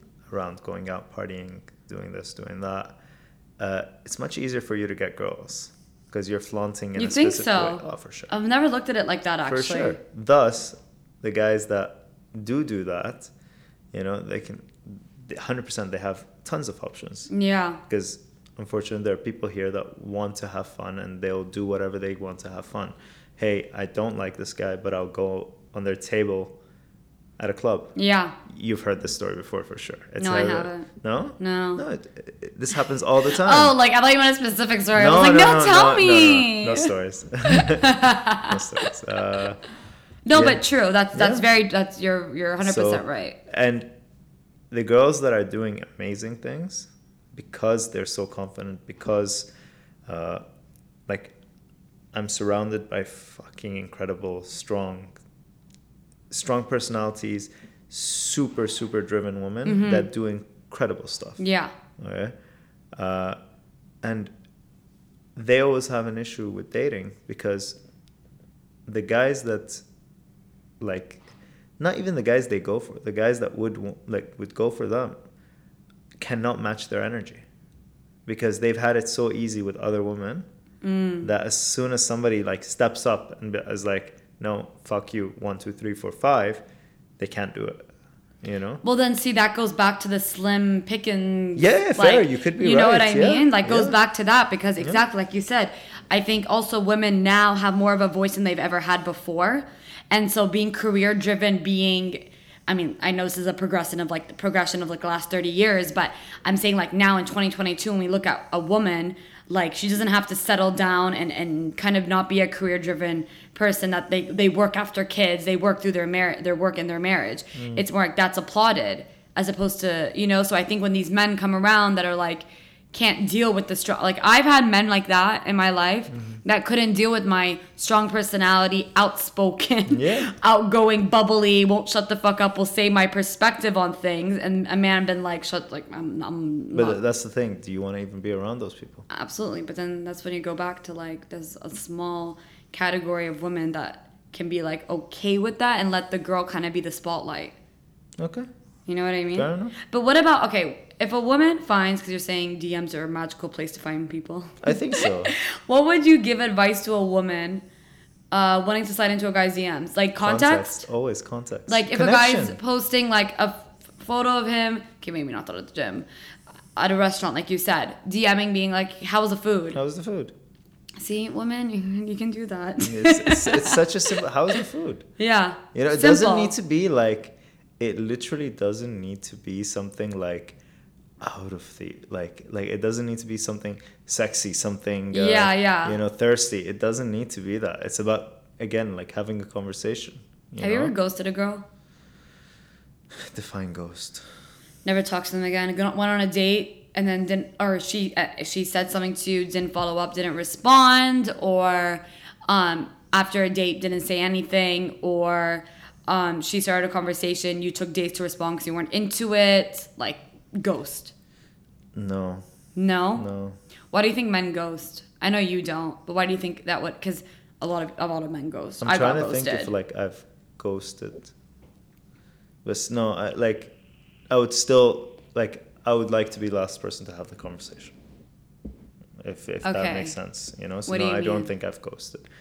around going out partying, doing this, doing that, uh, it's much easier for you to get girls because you're flaunting in You a think specific so? way. Oh, for sure. I've never looked at it like that For actually. sure. Thus, the guys that do do that, you know, they can 100% they have tons of options Yeah. because unfortunately there are people here that want to have fun and they'll do whatever they want to have fun. Hey, I don't like this guy, but I'll go on their table at a club. Yeah. You've heard this story before for sure. It's No, I never- haven't. No? No. No, it, it- this happens all the time. Oh, like I thought you meant a specific story. I was like, no, tell no, me. No, no, no stories. no stories. Uh, No, Yeah. but true. That's that's Yeah. very that's you're you're 100 So- percent right. And the girls that are doing amazing things because they're so confident, because uh, like I'm surrounded by fucking incredible, strong, strong personalities, super, super driven women Mm-hmm. that do incredible stuff. Yeah. Okay. Uh, and they always have an issue with dating because the guys that, like, not even the guys they go for, the guys that would w- like would go for them, cannot match their energy, because they've had it so easy with other women that as soon as somebody like steps up and be- is like, no, fuck you, one, two, three, four, five, they can't do it, you know. Well, then see that goes back to the slim pickings. Yeah, fair, you could be You know what I right, yeah, mean? Like goes yeah. back to that because exactly like you said, I think also women now have more of a voice than they've ever had before, and so being career driven, being I mean, I know this is a progression of like the progression of like the last 30 years, but I'm saying like now in 2022 when we look at a woman, like she doesn't have to settle down and, and kind of not be a career driven person that they, they work after kids, they work through their marriage their work in their marriage. It's more like that's applauded as opposed to, you know, so I think when these men come around that are like can't deal with the strong like I've had men like that in my life Mm-hmm. that couldn't deal with my strong personality, outspoken, Yeah. outgoing, bubbly, won't shut the fuck up, will say my perspective on things. And a man been like, shut, like, I'm, I'm But not- th- that's the thing. Do you want to even be around those people? absolutely. But then that's when you go back to like, there's a small category of women that can be like okay with that and let the girl kind of be the spotlight. Okay. You know what I mean? Fair enough. But what about, okay, if a woman finds, because you're saying DMs are a magical place to find people. I think so. What would you give advice to a woman uh, wanting to slide into a guy's DMs? Like context? Always context. Like if a Connection. guy's posting like a f- photo of him, okay, maybe not that at the gym, at a restaurant, like you said, DMing being like, "How was the food?" How's the food? See, women, you, you can do that. It's, it's, it's such a simple. How's the food? yeah, You know, it doesn't Simple. need to be like. It literally doesn't need to be something like out of the like like it doesn't need to be something sexy something uh, Yeah, yeah. you know thirsty it doesn't need to be that it's about again like having a conversation you Have you know? ever ghosted a girl? define ghost Never talked to them again. Go- Went on a date and then didn't, or she uh, she said something to you, didn't follow up, didn't respond, or um, after a date didn't say anything, or um, she started a conversation, you took days to respond because you weren't into it. Like ghost. no No. no Why do you think men ghost? I know you don't, but why do you think that would? Because a lot of a lot of men ghost. I'm I got trying to ghosted. think if like I've ghosted. But no, I, like I would still like I would like to be the last person to have the conversation. If if Okay. that makes sense, you know. So What do no, you I don't mean? think I've ghosted.